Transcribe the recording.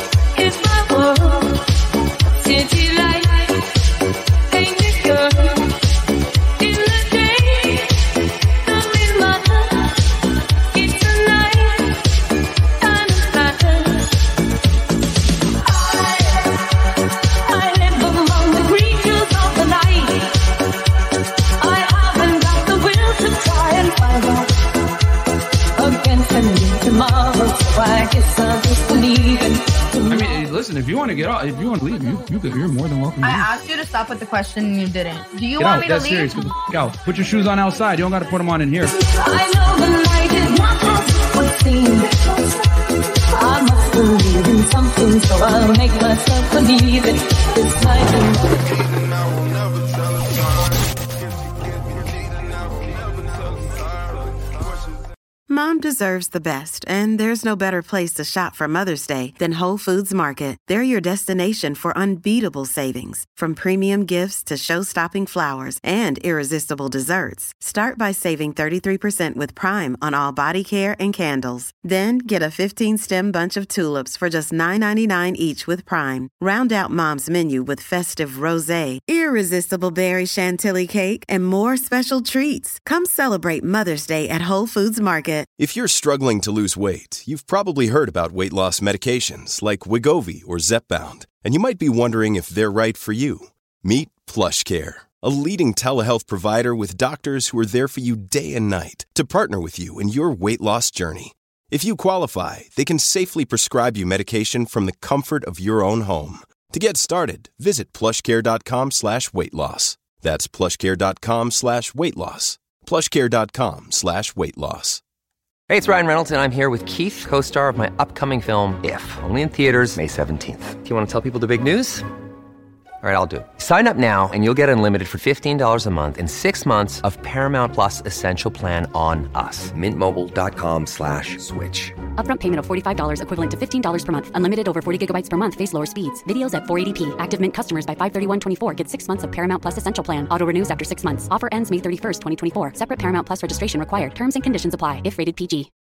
is my world. City lights, painted girl. In the day, I'm in my heart. It's the night, kind of matters. I, I live among the creatures of the night. I haven't got the will to try and find out against the new tomorrow. So I guess I'll just believe in I mean, listen, if you want to get off, if you want to leave, you, you you're more than welcome. To I leave. asked you to stop with the question and you didn't. Do you Get want out. me to That's leave? serious. Get the f- out. Put your shoes on outside. You don't got to put them on in here. I know the night is not as it would seem. I must believe in something, so I'll make myself believe it. This night is Mom deserves the best, and there's no better place to shop for Mother's Day than Whole Foods Market. They're your destination for unbeatable savings, from premium gifts to show-stopping flowers and irresistible desserts. Start by saving 33% with Prime on all body care and candles. Then get a 15-stem bunch of tulips for just $9.99 each with Prime. Round out Mom's menu with festive rosé, irresistible berry chantilly cake, and more special treats. Come celebrate Mother's Day at Whole Foods Market. If you're struggling to lose weight, you've probably heard about weight loss medications like Wigovi or Zepbound, and you might be wondering if they're right for you. Meet PlushCare, a leading telehealth provider with doctors who are there for you day and night to partner with you in your weight loss journey. If you qualify, they can safely prescribe you medication from the comfort of your own home. To get started, visit plushcare.com slash weight loss. That's plushcare.com slash weight loss. plushcare.com slash weight loss. Hey, it's Ryan Reynolds, and I'm here with Keith, co star of my upcoming film, If, only in theaters, May 17th. Do you want to tell people the big news? All right, I'll do. it. Sign up now and you'll get unlimited for $15 a month in six months of Paramount Plus Essential Plan on us. Mintmobile.com slash switch. Upfront payment of $45 equivalent to $15 per month. Unlimited over 40 gigabytes per month. Face lower speeds. Videos at 480p. Active Mint customers by 531.24 get six months of Paramount Plus Essential Plan. Auto renews after six months. Offer ends May 31st, 2024. Separate Paramount Plus registration required. Terms and conditions apply if rated PG.